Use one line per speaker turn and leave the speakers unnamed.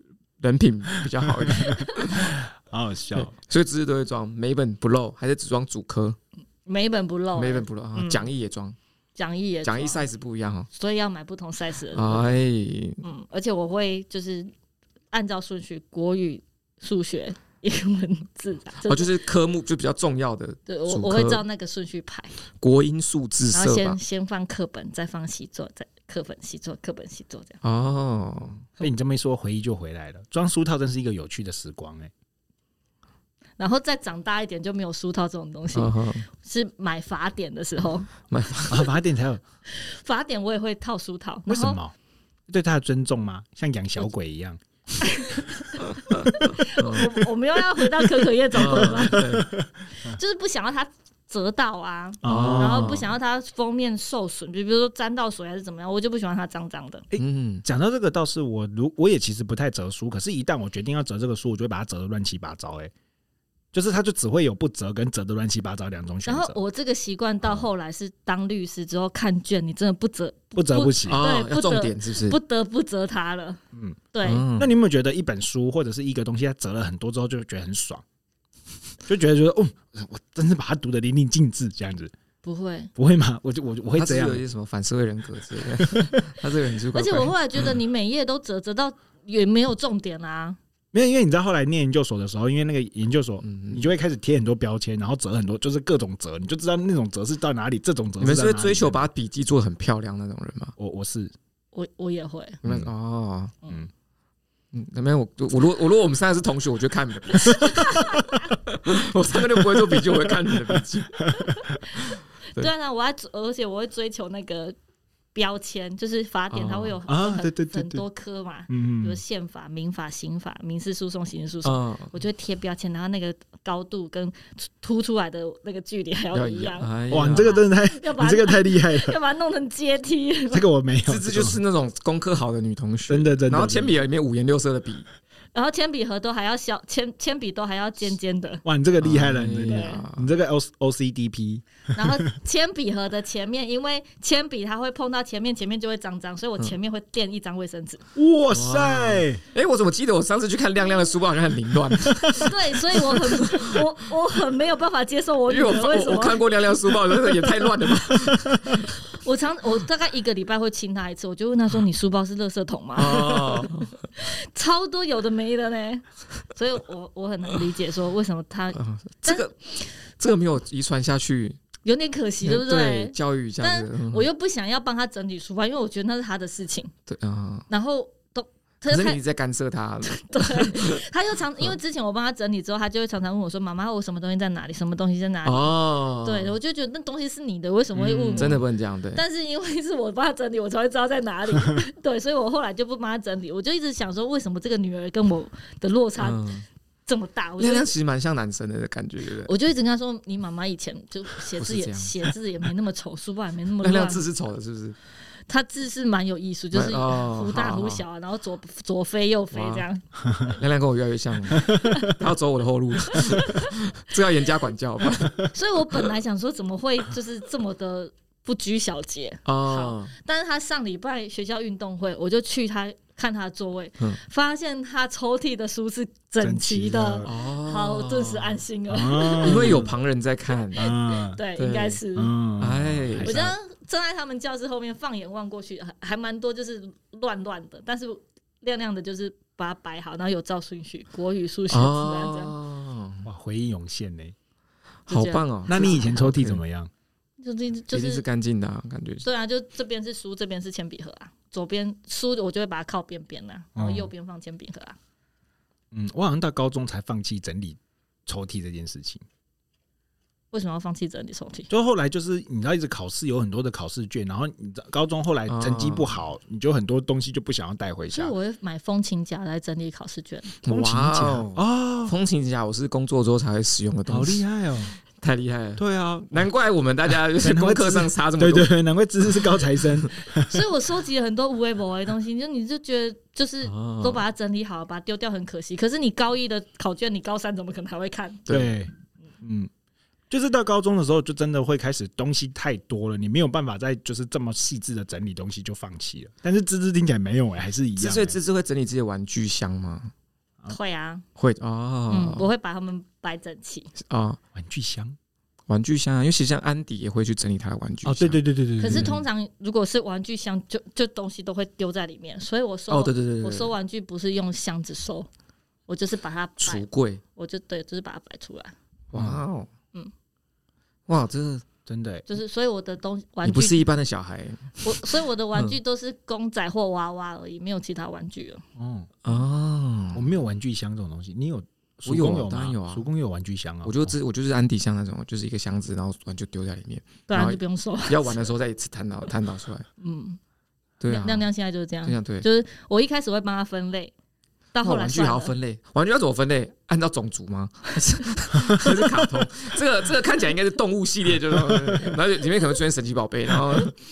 人品比较好一点，
好好 笑。
所以知识都会装，每一本不漏，还是只装主科，
每一本不漏，
每一本不漏，啊
嗯
讲义也装，
讲义也
讲义
装
size 不一样哦。
所以要买不同 size 的。
哎，
嗯，而且我会就是按照顺序，国语、数学、英文、自然，
哦，就是科目就比较重要的
对我
主
我会
科
照那个顺序排，
国音数字
然后
社吧
先。先放课本，再放习作，再课本习作，课本习作这样。
哦，
哎被你这么一说，回忆就回来了。装书套真是一个有趣的时光哎。
然后再长大一点就没有书套这种东西，
嗯哼
是买法典的时 候，
啊，法典才有
法典我也会套书套。
为什
然后
么？对他的尊重吗？像养小鬼一样？
我我们又要回到可可夜总会 吗？
嗯对
就是不想要它折到啊，
哦
然后不想要它封面受损，就比如说沾到水还是怎么样，我就不喜欢它脏脏的。
嗯，
讲到这个，倒是我如我也其实不太折书，可是，一旦我决定要折这个书，我就会把它折的乱七八糟。哎，就是它就只会有不折跟折的乱七八糟两种选
然后
择，
我这个习惯到后来是当律师之后看卷，你真的不折
不折不行。
哦，
对
要
不
重
得
点是不是？
不得不折它了。
嗯，
对，
嗯
那你有没有觉得一本书或者是一个东西，它折了很多之后，就觉得很爽， 就觉得觉得哦，我真是把它读得淋漓尽致，这样子
不会。
不会吗？ 我就我我会
他
这
是
样
有一，些什么反社会人格之类的，他这个人是怪
而且
怪
我
的
后来觉得你每页都折折到也没有重点啊啦、
没有，因为你知道后来念研究所的时候，因为那个研究所，
嗯
你就会开始贴很多标签，然后折很多，就是各种折，你就知道那种折是到哪里，这种折
你们
是
是
在
会
哪里
追求？把笔记做得很漂亮那种人吗？
我我是
我我也会，
你们
嗯
哦，
嗯
嗯嗯，那边我我如果我如果我们三个是同学，我就看你的笔记，我三个都不会做笔记，我会看你的笔记。对
对啊，我还追而且我会追求那个标签，就是法典
哦
它会有很
啊
很
对对对
很
对
多科嘛，比如
嗯，
宪法、民法、刑法、民事诉讼、刑事诉
啊
讼，
嗯，
我就会贴标签，然后那个高度跟凸凸出来的那个距离还
要
要一样，
哎呀
哇，你这个真的太，
啊 要把
你这个太厉害了，
要把它弄成阶梯。
这个我没有，
芝芝就是那种功课好的女同学
真，的真的，，
然后铅笔盒里面五颜六色的笔，
然后铅笔盒都还要小，铅铅笔都还要尖尖的
哇，你这个厉害了，你这
哎
个
呀
你这个 O O C D P
然后铅笔盒的前面，因为铅笔它会碰到前面，前面就会脏脏，所以我前面会垫一张卫生 纸。
哇塞，
哎，我怎么记得我上次去看亮亮的书包好像很凌乱，
对，所以我很 我我很没有办法接受我
因
女
为
儿
我
为什
我我
么
看过亮亮书包，那个也太乱了吧。
我常我大概一个礼拜会亲她一次，我就问她说：“你书包是垃圾桶 吗
哦，？”
超多有的没的呢，所以我我很能理解说为什么她
这个这个没有遗传下去，
有点可惜，对不
对？教育一下
但
这个，嗯
我又不想要帮他整理书包，因为我觉得那是他的事情。
对啊，
然后都，他
可
就是看
你在干涉他，
对，他就常因为之前我帮他整理之后，他就会常常问我说：“妈妈，我什么东西在哪里？什么东西在哪里？”
哦，
哎对，我就觉得那东西是你的，为什么会问我？
嗯真的不能这样，对，
但是因为是我帮他整理，我才会知道在 哪里。对，所以我后来就不帮他整理，我就一直想说，为什么这个女儿跟我的落差
嗯
这么大？我就
亮亮其实蛮像男生的感觉，对不对？
我就一直跟他说，你妈妈以前就写字
不是这
也
样
写字也没那么丑，书包也没那么
亮亮
乱。
字是丑的，是不是？
他字是蛮有艺术，就是
哦
忽大忽小啊，然后左左飞右飞这样。
亮亮跟我越来 越像，他要走我的后路， 这要严加管 教吧？
所以我本来想说，怎么会 就是这么的不拘小节？
哦，
但是他上礼拜学校运动会，我就去他看他的座位，
嗯
发现他抽屉的书是整齐
整齐
的，
的
哦，
好，我顿时嗯安心了。
啊
因为有旁人在看，
啊，
对，
哦对
应该是。
嗯，
哎
我刚刚站在他们教室后面，放眼望过去，还还蛮多就是乱乱的，但是亮亮的，就是把它摆好，然后有照顺序，国语、数学、自然这样。啊
哦，
哇，回忆涌现呢。
好棒哦，
那你以前抽屉怎么样？
就是就
一定是
是
干净的啊，感觉是
对啊，就这边是书，这边是铅笔盒啊。左边书我就会把它靠边边啊，然后
嗯
右边放铅笔盒啊。
嗯，我好像到高中才放弃整理抽屉这件事情。
为什么要放弃整理抽屉？
就后来就是你知道，一直考试有很多的考试卷，然后你知道高中后来成绩不好，你就很多东西就不想要带回
所以
家。
我会买风琴夹来整理考试卷。
风琴
哇
夹
哦
哦，
风琴夹，我是工作之后才会使用的
好
东西，
厉害哦！
太厉害了。
对啊，
难怪我们大家就是功课上差这么
对
多，
对对，难怪知识是高材生。
所以我收集了很多无微不微的东西，就你就觉得就是
哦
都把它整理好，把它丢掉很可惜。可是你高一的考卷，你高三怎么可能还会看？
对，嗯，就是到高中的时候，就真的会开始东西太多了，你没有办法再就是这么细致的整理东西，就放弃了。但是芝芝听起来没有哎、还是一
之
样、
所以
欸。
芝芝会整理自己的玩具箱吗？
会啊，
会
嗯，我
哦，
会把它们摆整齐。
啊，
玩具箱
玩具箱啊，因为其实像安迪也会去整理他的玩具箱。
哦，对对对对对。
可
对
是
对
通常如果是玩具箱，就就东西都会丢在里面，所以我收、
哦，对对对对，
我
对
收玩具不是用箱子收，我就是把它摆
橱，柜，
我就对，就是把它摆出来，
哇哦，嗯
嗯，
哇，这
真的、欸，
就是所以我的东玩
你不
具，
是嗯一般的小孩
我所以我的玩具都是公仔或娃娃而已，没有其他玩具了。
哦，
哦
我，没有玩具箱这种东西，你有？
我
叔
有啊
公有
当然
吗？
有啊
叔公有玩具箱啊。
我就只我就是安迪像那种，就是一个箱子，然后玩具丢在里面，
对
然
啊，
后
就不用收。
要玩的时候再一次探讨探讨出来。
嗯，
对啊，
亮亮现在就是这样
对，啊对。
就是我一开始会帮他分类，到
那
后来
玩具还
算
要
了。
分类，玩具要怎么分类？按照种族吗？还是卡通？这个这个看起来应该是动物系列，就是 然后里面可能出现神奇宝贝，然后